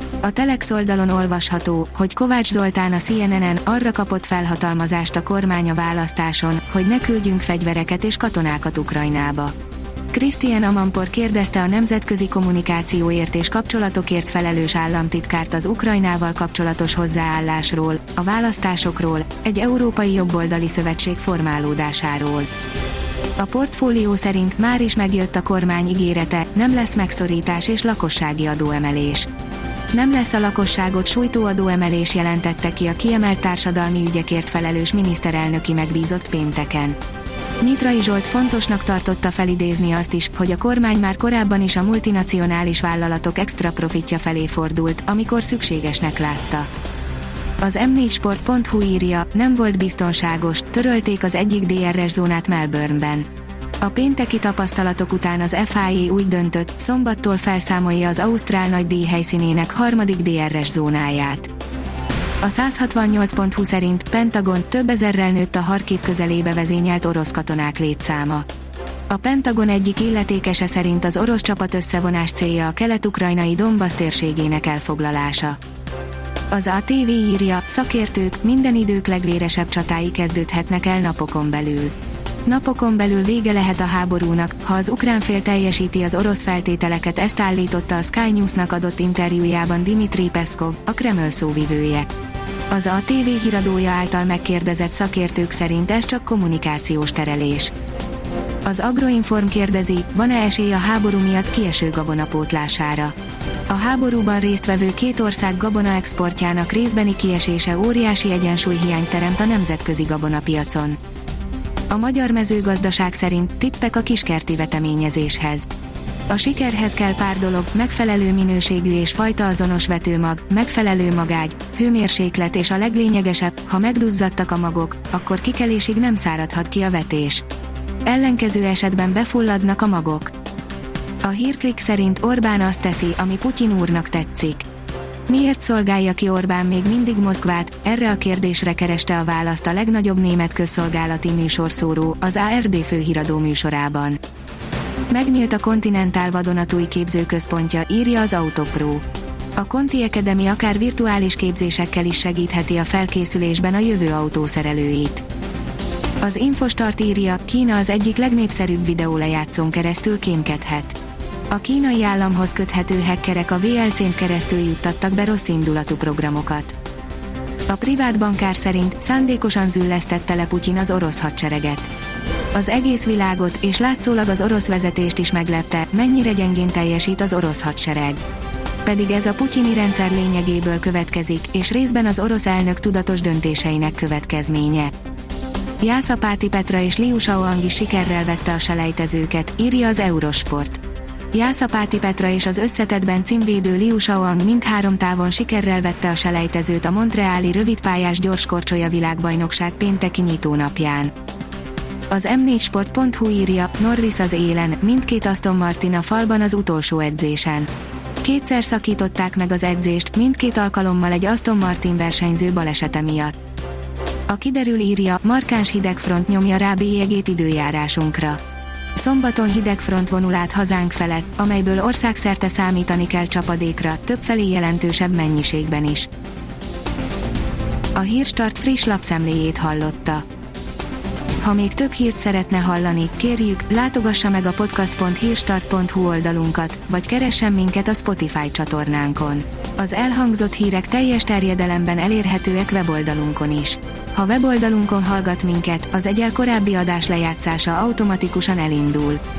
A Telex oldalon olvasható, hogy Kovács Zoltán a CNN-en arra kapott felhatalmazást a kormánya választáson, hogy ne küldjünk fegyvereket és katonákat Ukrajnába. Christian Amanpor kérdezte a nemzetközi kommunikációért és kapcsolatokért felelős államtitkárt az Ukrajnával kapcsolatos hozzáállásról, a választásokról, egy európai jobboldali szövetség formálódásáról. A portfólió szerint már is megjött a kormány ígérete, nem lesz megszorítás és lakossági adóemelés. Nem lesz a lakosságot sújtó adóemelés jelentette ki a kiemelt társadalmi ügyekért felelős miniszterelnöki megbízott pénteken. Nyitrai Zsolt fontosnak tartotta felidézni azt is, hogy a kormány már korábban is a multinacionális vállalatok extra profitja felé fordult, amikor szükségesnek látta. Az m4sport.hu írja, nem volt biztonságos, törölték az egyik DRS zónát Melbourneben. A pénteki tapasztalatok után az FIA úgy döntött, szombattól felszámolja az Ausztrál nagy díj helyszínének harmadik DRS zónáját. A 168.20 szerint Pentagon több ezerrel nőtt a Harkiv közelébe vezényelt orosz katonák létszáma. A Pentagon egyik illetékese szerint az orosz csapat összevonás célja a kelet-ukrajnai Donbass térségének elfoglalása. Az ATV írja, szakértők minden idők legvéresebb csatái kezdődhetnek el napokon belül. Napokon belül vége lehet a háborúnak, ha az ukrán fél teljesíti az orosz feltételeket, ezt állította a Sky News-nak adott interjújában Dimitri Peszkov, a Kreml szóvivője. Az a TV híradója által megkérdezett szakértők szerint ez csak kommunikációs terelés. Az Agroinform kérdezi, van-e esély a háború miatt kieső gabonapótlására. A háborúban résztvevő két ország gabona exportjának részbeni kiesése óriási egyensúlyhiányt teremt a nemzetközi gabonapiacon. A magyar mezőgazdaság szerint tippek a kiskerti veteményezéshez. A sikerhez kell pár dolog, megfelelő minőségű és fajta azonos vetőmag, megfelelő magágy, hőmérséklet és a leglényegesebb, ha megduzzadtak a magok, akkor kikelésig nem száradhat ki a vetés. Ellenkező esetben befulladnak a magok. A hírklik szerint Orbán azt teszi, ami Putyin úrnak tetszik. Miért szolgálja ki Orbán még mindig Moszkvát? Erre a kérdésre kereste a választ a legnagyobb német közszolgálati műsorszóró, az ARD főhíradó műsorában. Megnyílt a Continental vadonatúj képzőközpontja, írja az Autopro. A Conti Academy akár virtuális képzésekkel is segítheti a felkészülésben a jövő autószerelőit. Az Infostart írja, Kína az egyik legnépszerűbb videólejátszón keresztül kémkedhet. A kínai államhoz köthető hackerek a VLC-n keresztül juttattak be rossz indulatú programokat. A privát bankár szerint szándékosan züllesztette le Putyin az orosz hadsereget. Az egész világot és látszólag az orosz vezetést is meglepte, mennyire gyengén teljesít az orosz hadsereg. Pedig ez a putyini rendszer lényegéből következik, és részben az orosz elnök tudatos döntéseinek következménye. Jászapáti Petra és Liu Shaoang is sikerrel vette a selejtezőket, írja az Eurosport. Jászapáti Petra és az összetetben címvédő Liu Shaoang mindhárom távon sikerrel vette a selejtezőt a Montreali rövidpályás gyorskorcsolya világbajnokság pénteki nyitónapján. Az m4sport.hu írja, Norris az élen, mindkét Aston Martin a falban az utolsó edzésen. Kétszer szakították meg az edzést, mindkét alkalommal egy Aston Martin versenyző balesete miatt. A kiderül írja, markáns hidegfront nyomja rá bélyegét időjárásunkra. Szombaton hidegfront vonul át hazánk felett, amelyből országszerte számítani kell csapadékra, többfelé jelentősebb mennyiségben is. A Hírstart friss lapszemléjét hallotta. Ha még több hírt szeretne hallani, kérjük, látogassa meg a podcast.hírstart.hu oldalunkat, vagy keressen minket a Spotify csatornánkon. Az elhangzott hírek teljes terjedelemben elérhetőek weboldalunkon is. Ha weboldalunkon hallgat minket, az egyel korábbi adás lejátszása automatikusan elindul.